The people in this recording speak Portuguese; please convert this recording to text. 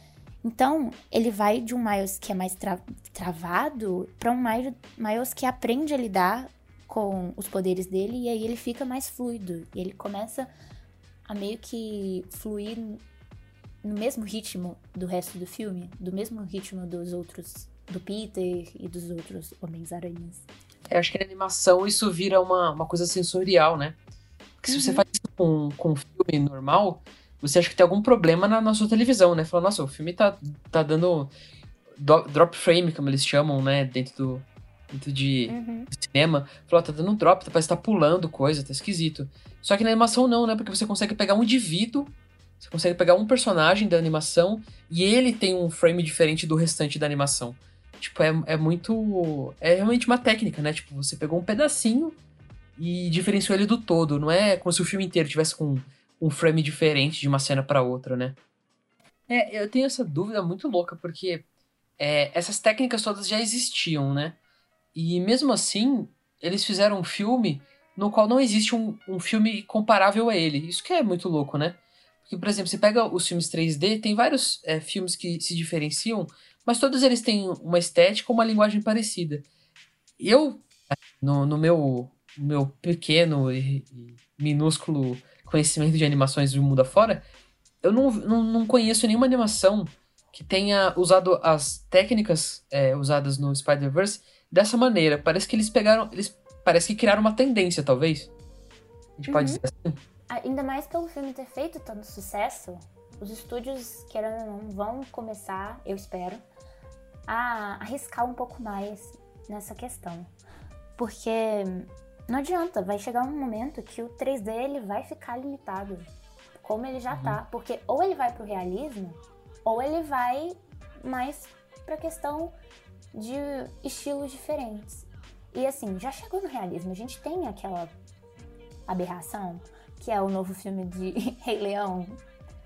Então, ele vai de um Miles que é mais tra travado para um Miles que aprende a lidar com os poderes dele e aí ele fica mais fluido. E ele começa a meio que fluir no mesmo ritmo do resto do filme, do mesmo ritmo dos outros, do Peter e dos outros Homens-Aranhas. É, acho que na animação isso vira uma, uma coisa sensorial, né? Porque se uhum. você faz isso com, com um filme normal, você acha que tem algum problema na, na sua televisão, né? Fala, nossa, o filme tá, tá dando drop frame, como eles chamam, né? Dentro do, dentro de uhum. cinema, falou, tá dando um drop, parece que tá pulando coisa, tá esquisito. Só que na animação não, né? Porque você consegue pegar um indivíduo, você consegue pegar um personagem da animação e ele tem um frame diferente do restante da animação. Tipo, é, é muito. É realmente uma técnica, né? Tipo, você pegou um pedacinho e diferenciou ele do todo. Não é como se o filme inteiro tivesse com um frame diferente de uma cena para outra, né? É, eu tenho essa dúvida muito louca, porque é, essas técnicas todas já existiam, né? E mesmo assim, eles fizeram um filme no qual não existe um, um filme comparável a ele. Isso que é muito louco, né? Porque, por exemplo, você pega os filmes 3D, tem vários é, filmes que se diferenciam, mas todos eles têm uma estética uma linguagem parecida. Eu, no, no meu, meu pequeno e, e minúsculo conhecimento de animações do mundo afora, eu não, não, não conheço nenhuma animação que tenha usado as técnicas é, usadas no Spider-Verse dessa maneira. Parece que eles pegaram. Eles parece que criaram uma tendência, talvez. A gente uhum. pode dizer assim. Ainda mais pelo filme ter feito tanto sucesso, os estúdios, querendo ou não, vão começar, eu espero, a arriscar um pouco mais nessa questão. Porque não adianta, vai chegar um momento que o 3D ele vai ficar limitado, como ele já uhum. tá. Porque ou ele vai pro realismo, ou ele vai mais pra questão de estilos diferentes. E assim, já chegou no realismo, a gente tem aquela aberração que é o novo filme de Rei Leão.